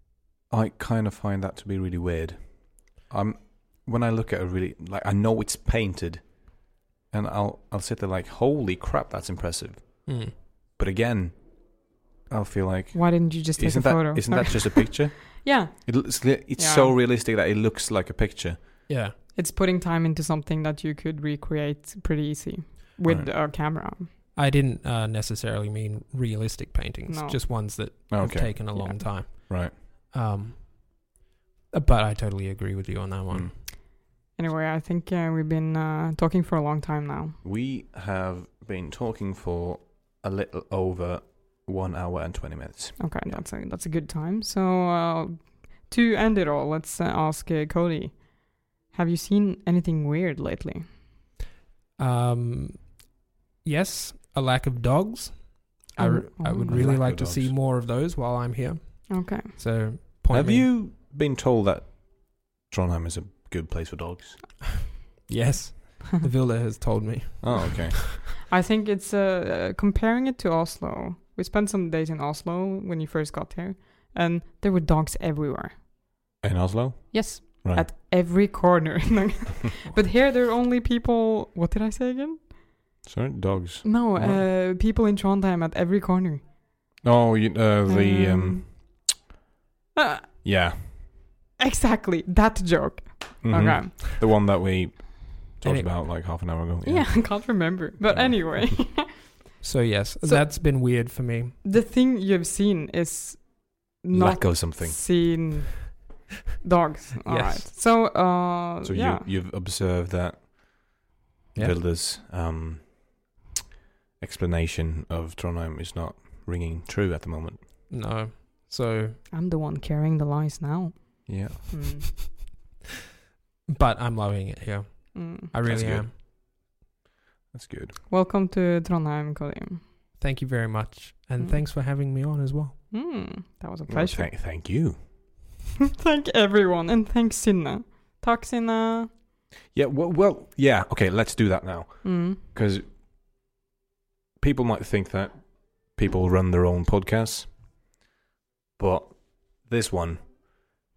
I kind of find that to be really weird. I'm when I look at a really like I know it's painted, and I'll I'll sit there like, holy crap, that's impressive. Mm. But again, I'll feel like Why didn't you just take isn't a that photo? not that Okay. just a picture? yeah, It looks li- it's Yeah. so realistic that it looks like a picture. Yeah. it's putting time into something that you could recreate pretty easy with a camera. I didn't uh, necessarily mean realistic paintings, No. just ones that have Okay, taken a long Yeah. time. right. Um, uh, but I totally agree with you on that one. Mm. Anyway, I think uh, we've been uh, talking for a long time now. We have been talking for a little over one hour and twenty minutes. Okay, Yeah. that's a that's a good time. So uh, to end it all, let's uh, ask uh, Cody: Have you seen anything weird lately? Hmm. Um, yes, a lack of dogs. I, Oh, r- I would oh. really Lack like of to see dogs. more of those while I'm here. Mm. Okay. So point have me- you been told that Trondheim is a good place for dogs? Yes, the villa has told me. Oh, okay. I think it's uh, uh, comparing it to Oslo. We spent some days in Oslo when you first got here, and there were dogs everywhere. In Oslo, Yes, right? at every corner. but here there are only people. What did I say again? Sorry, dogs. No, What? uh, people in Trondheim at every corner. Oh, you, uh, the Mm. um, uh, yeah, exactly that joke. Mhm. Okay. the one that we Talked Any- about like half an hour ago. Yeah, I can't remember. But Yeah. anyway, So yes, So- that's been weird for me. the thing you've seen is not Lack of something. seen dogs. All right. Yes. So, uh, So yeah. you you've observed that Yeah. Vilda's um, explanation of Trondheim is not ringing true at the moment. No. So, I'm the one carrying the lies now. Yeah, Mm, but I'm loving it here. mm. I really good. am. that's good. Welcome to Trondheim, Colleen. Thank you very much, and Mm. thanks for having me on as well. Mm, that was a Well, pleasure. thank, thank you. Thank everyone and thank Sinna. Tack Sinna. Yeah. Well, well. Yeah. Okay. Let's do that now Mm. because people might think that people run their own podcasts, but this one,